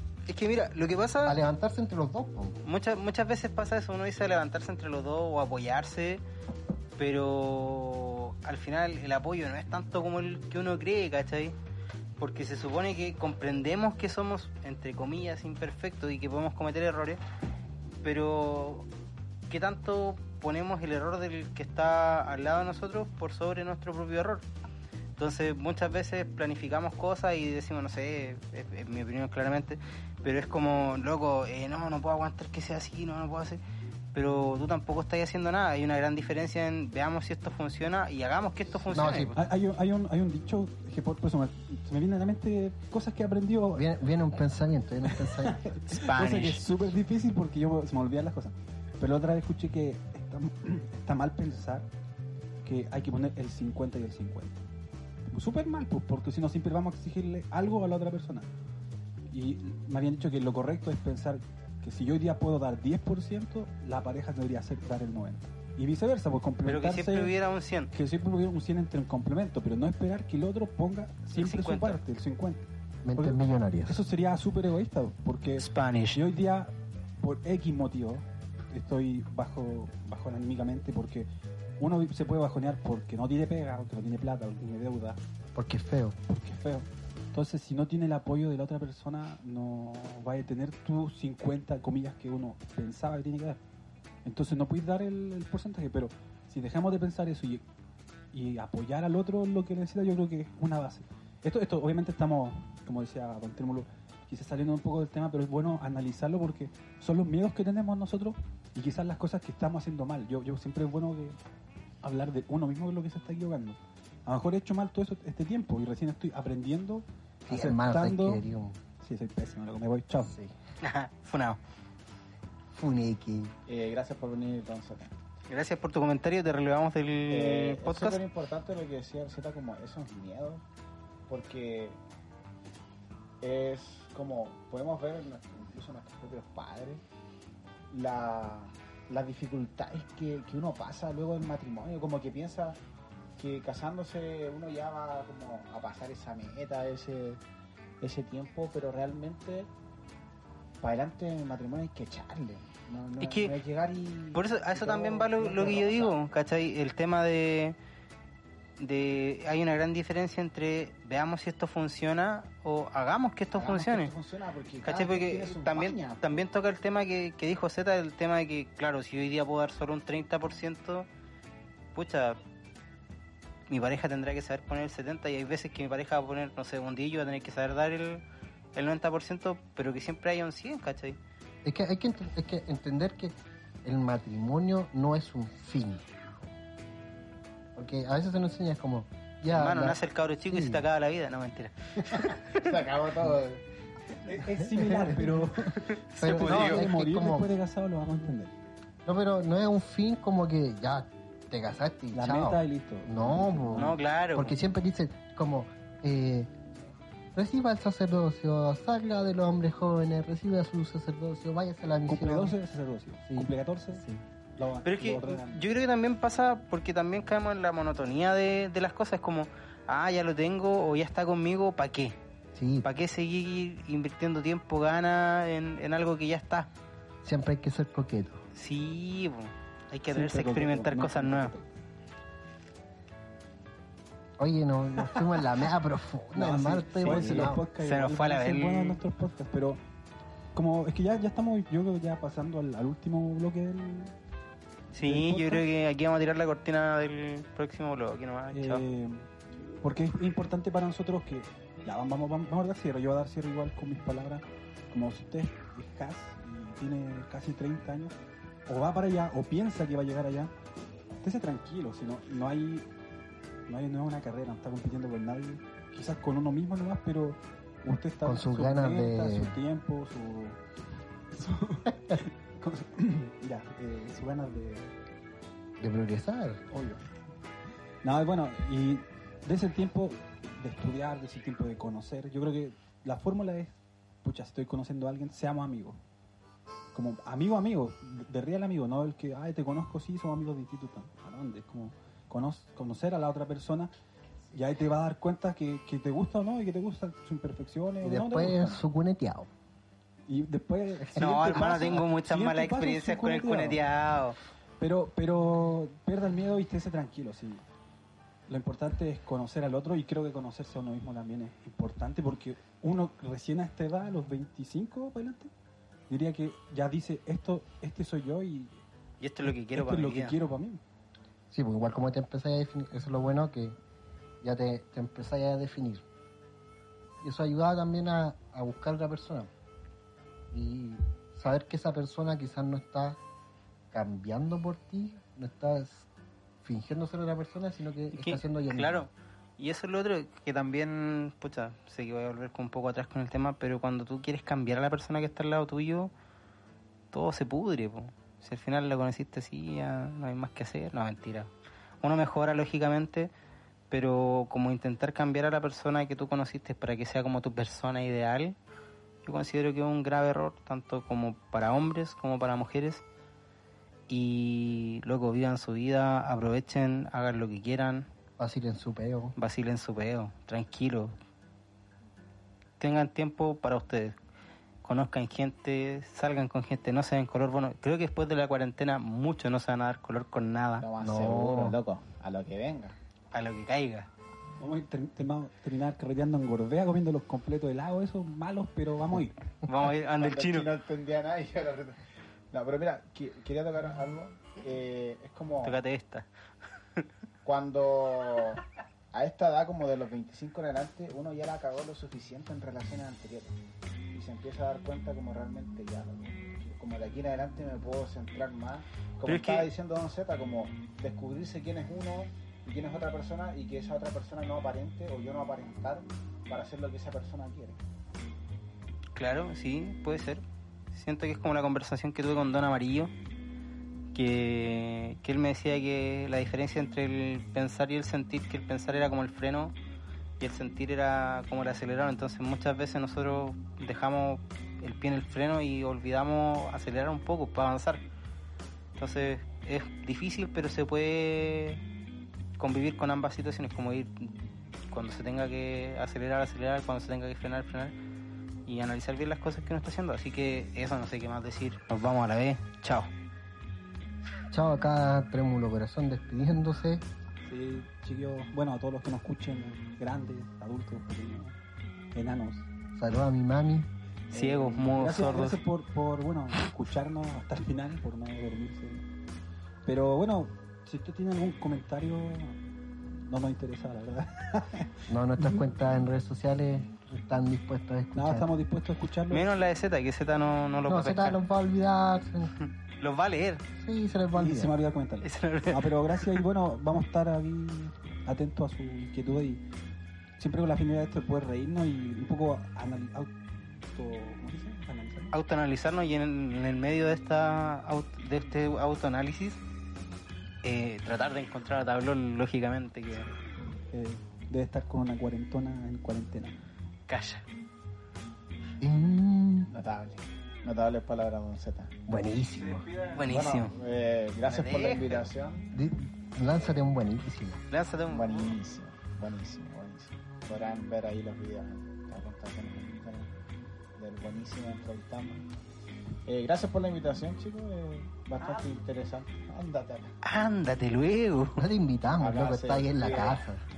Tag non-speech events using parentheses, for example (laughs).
es que mira, lo que pasa... a levantarse entre los dos. po. Muchas, muchas veces pasa eso, uno dice levantarse entre los dos o apoyarse, pero al final el apoyo no es tanto como el que uno cree, ¿cachai? Porque se supone que comprendemos que somos, entre comillas, imperfectos y que podemos cometer errores, pero ¿qué tanto ponemos el error del que está al lado de nosotros por sobre nuestro propio error? Entonces muchas veces planificamos cosas y decimos, no sé, es- es mi opinión claramente, pero es como, loco, eh, no, no puedo aguantar que sea así, no, no puedo hacer. Pero tú tampoco estás haciendo nada. Hay una gran diferencia en veamos si esto funciona y hagamos que esto funcione. sí. pues. Hay, hay un, hay, un, hay un dicho que por, por eso me- se me viene a la mente cosas que he aprendido. Viene, viene un pensamiento, viene un (laughs) pensamiento. Cosa que es Spanish. súper difícil porque yo se me olvidan las cosas. Pero la otra vez escuché que está, (clears throat) está mal pensar que hay que poner el 50 y el 50. Súper mal, pues, porque si no siempre vamos a exigirle algo a la otra persona. Y me habían dicho que lo correcto es pensar que si yo hoy día puedo dar 10%, la pareja debería hacer dar el 90%. Y viceversa, pues Pero que complementarse siempre hubiera un 100. que siempre hubiera un 100 entre un complemento, pero no esperar que el otro ponga siempre su 50. parte, el 50. Mentes millonarias. Eso sería súper egoísta, porque Spanish. si hoy día, por X motivo, estoy bajo, bajo anímicamente, porque uno se puede bajonear porque no tiene pega, porque no tiene plata, porque tiene deuda, Porque es feo. porque es feo. Entonces, si no tiene el apoyo de la otra persona, no va a tener tus 50 comillas que uno pensaba que tiene que dar. Entonces, no puedes dar el, el porcentaje, pero si dejamos de pensar eso y, y apoyar al otro en lo que necesita, yo creo que es una base. Esto, esto obviamente estamos, como decía Pantrémulo, quizás saliendo un poco del tema, pero es bueno analizarlo porque son los miedos que tenemos nosotros y quizás las cosas que estamos haciendo mal. Yo, yo siempre es bueno que hablar de uno mismo de lo que se está equivocando a lo mejor he hecho mal todo eso este tiempo y recién estoy aprendiendo, Sí, hermano, ¿sabes aceptando. qué, digo? Sí, soy pésimo, loco, me voy, chao. Sí. Funado. Funeki. Eh, gracias por venir entonces. Gracias por tu comentario, te relevamos del Eh, es podcast. súper importante lo que decía el Z como esos miedos, porque es como podemos ver en nuestro- incluso en nuestros propios padres la, las dificultades que, que uno pasa luego del matrimonio, como que piensa que casándose uno ya va como a pasar esa meta, ese, ese tiempo, pero realmente para adelante en el matrimonio hay que echarle. No, no- Es que- no hay llegar y- Por eso, a y eso todo también va lo, bien lo que yo rosa. digo, ¿cachai? El tema de, de... Hay una gran diferencia entre veamos si esto funciona o hagamos que esto Hagamos que funcione. esto funcione, porque Ah, cada ¿Cachai? quien tiene Porque sus también, mañas. también toca el tema que, que dijo Z, el tema de que, claro, si hoy día puedo dar solo un 30%, pucha, mi pareja tendrá que saber poner el 70% y hay veces que mi pareja va a poner, no sé, un 10 y yo va a tener que saber dar el, el 90%, pero que siempre haya un 100, ¿cachai? Es que hay que, ent- es que entender que el matrimonio no es un fin. Porque a veces se nos enseña como, ya, Hermano, la- nace el cabro chico y sí. se te acaba la vida, no mentira. Se acabó todo. Es, es (laughs) similar, pero pero, no, no, de es que morir como- después de casado lo vamos a entender. no, pero no es un fin como que ya te casaste y La chao. meta y listo. No, po. No, claro. porque siempre dicen como, eh, reciba el sacerdocio, salga de los hombres jóvenes, reciba su sacerdocio, váyase a la misión. Cumple 12, sacerdocio. Sí. Cumple 14, Sí. lo- Pero es que lo ordenan. yo creo que también pasa porque también caemos en la monotonía de, de las cosas, como, ah, ya lo tengo o ya está conmigo, ¿para qué? Sí, ¿Para qué seguir invirtiendo tiempo, gana en, en algo que ya está? siempre hay que ser coqueto. Sí, po. hay que Siempre atreverse a coqueto, experimentar nunca cosas nuevas. Oye, no, nos fuimos en la mea profunda, (laughs) No, hermano, sí, estoy sí, emocionado. los podcasts Se nos igual fue a la parecen vez. buenos nuestros podcasts, pero como es que ya, ya estamos, yo creo que ya pasando al, al último bloque del. del Sí, yo podcast. creo que aquí vamos a tirar la cortina del próximo blog. nomás, chao. eh, porque es importante para nosotros que. Ya, vamos, vamos, vamos a dar cierre. Yo voy a dar cierre igual con mis palabras. Como si usted es Has y tiene casi 30 años, o va para allá, o piensa que va a llegar allá, estése tranquilo. Si no, no hay. No, hay, no es una carrera, no está compitiendo con nadie. Quizás con uno mismo nomás, pero usted está Con sus ganas de- metas, su tiempo, su. su- (laughs) con su- (clears throat) ya, eh, sus ganas de De progresar. obvio. No, bueno, y de ese tiempo de estudiar, de ese tiempo de conocer, yo creo que la fórmula es, pucha, si estoy conociendo a alguien, seamos amigos. Como amigo, amigo, de real amigo, no el que, ay, te conozco, sí, somos amigos de instituto. ¿A dónde? Es como cono- conocer a la otra persona y ahí te va a dar cuenta que, que te gusta o no y que te gustan sus imperfecciones. Y o no te después gustan. su cuneteado. Y después... el No, siguiente hermano, paso- tengo muchas siguiente malas paso es experiencias su con el cuneteado. pero, pero pierda el miedo y estése tranquilo, sí. Lo importante es conocer al otro y creo que conocerse a uno mismo también es importante porque uno recién a esta edad, a los 25 para adelante, diría que ya dice esto, este soy yo y Y esto es lo que quiero esto para es mi lo vida. que quiero para mí. Sí, pues igual como te empezáis a definir, eso es lo bueno que ya te, te empezáis a definir. Y eso ayuda también a, a buscar a la persona. Y saber que esa persona quizás no está cambiando por ti, no está fingiendo ser otra persona, sino que Es que, está siendo ella misma. claro. Y eso es lo otro que también, pucha, sé que voy a volver con un poco atrás con el tema, pero cuando tú quieres cambiar a la persona que está al lado tuyo, todo se pudre, po. Si al final la conociste así, ya no hay más que hacer, no, mentira. Uno mejora lógicamente, pero como intentar cambiar a la persona que tú conociste para que sea como tu persona ideal, yo considero que es un grave error, tanto como para hombres como para mujeres. Y luego vivan su vida, aprovechen, hagan lo que quieran, Fácil en su peo. vacilen su peo, tranquilo. Tengan tiempo para ustedes. Conozcan gente, salgan con gente, no se den color. Bueno, creo que después de la cuarentena muchos no se van a dar color con nada, Lo más No. seguro, loco. A lo que venga. a lo que caiga. Vamos a ir ter- tema- terminar carreteando en Gordea, comiendo los completos helados, esos malos, pero vamos a ir. Vamos a ir ande el Cuando el chino. No entendía nada. (laughs) y yo la verdad- No, pero mira, qui- quería tocar algo. Eh, es como Tócate esta. cuando a esta edad, como de los 25 en adelante, uno ya la cagó lo suficiente en relaciones anteriores. Y se empieza a dar cuenta como realmente ya, loco, que como de aquí en adelante me puedo centrar más. Como Pero es estaba que- diciendo Don Z, como descubrirse quién es uno, y quién es otra persona y que esa otra persona no aparente o yo no aparentar para hacer lo que esa persona quiere. Claro, sí, puede ser. Siento que es como la conversación que tuve con Don Amarillo, que, que él me decía que la diferencia entre el pensar y el sentir, que el pensar era como el freno y el sentir era como el acelerador. Entonces muchas veces nosotros dejamos el pie en el freno y olvidamos acelerar un poco para avanzar. Entonces es difícil, pero se puede convivir con ambas situaciones, como ir cuando se tenga que acelerar, acelerar, cuando se tenga que frenar, frenar y analizar bien las cosas que uno está haciendo. Así que eso no sé qué más decir. Nos vamos a la vez. Chao. Chao acá, Trémulo Corazón despidiéndose. Sí, chiquillos, bueno, a todos los que nos escuchen, grandes, adultos, pequeños, enanos. Saluda a mi mami. Ciegos, Eh, mudos, gracias, sordos. Gracias por, por, bueno, escucharnos hasta el final, por no dormirse. Pero bueno, si usted tiene algún comentario, no nos interesa, la verdad. No, nuestras cuentas en redes sociales están dispuestas a escuchar. Nada, estamos dispuestos a escucharlo. Menos la de Z, que Z no, no lo no, puede Z pescar. los va a olvidar. Los va a leer. (laughs) Sí, se les va a y se me olvidar. olvidó el comentario. Eso no lo- Ah, pero gracias y bueno, vamos a estar aquí atentos a su inquietud y siempre con la finalidad de esto de poder reírnos y un poco anali- auto, ¿cómo se dice? Analizar. autoanalizarnos y en, en el medio de esta aut- de este autoanálisis eh, tratar de encontrar a Tablón lógicamente que Eh, debe estar con una cuarentona en cuarentena. calla Mm, Notable. Notables palabras, don Z. buenísimo. buenísimo Bueno, eh, gracias por la Deja. invitación. Di- Lánzate un buenísimo. lánzate un Buenísimo, buenísimo, buenísimo. Podrán ver ahí los videos, ¿eh? las contaciones en Instagram del buenísimo entrevistamos. Eh, gracias por la invitación, chicos. eh, bastante interesante. Ándate acá. ándate luego No te invitamos, Acá loco, se está ahí en la pide. casa.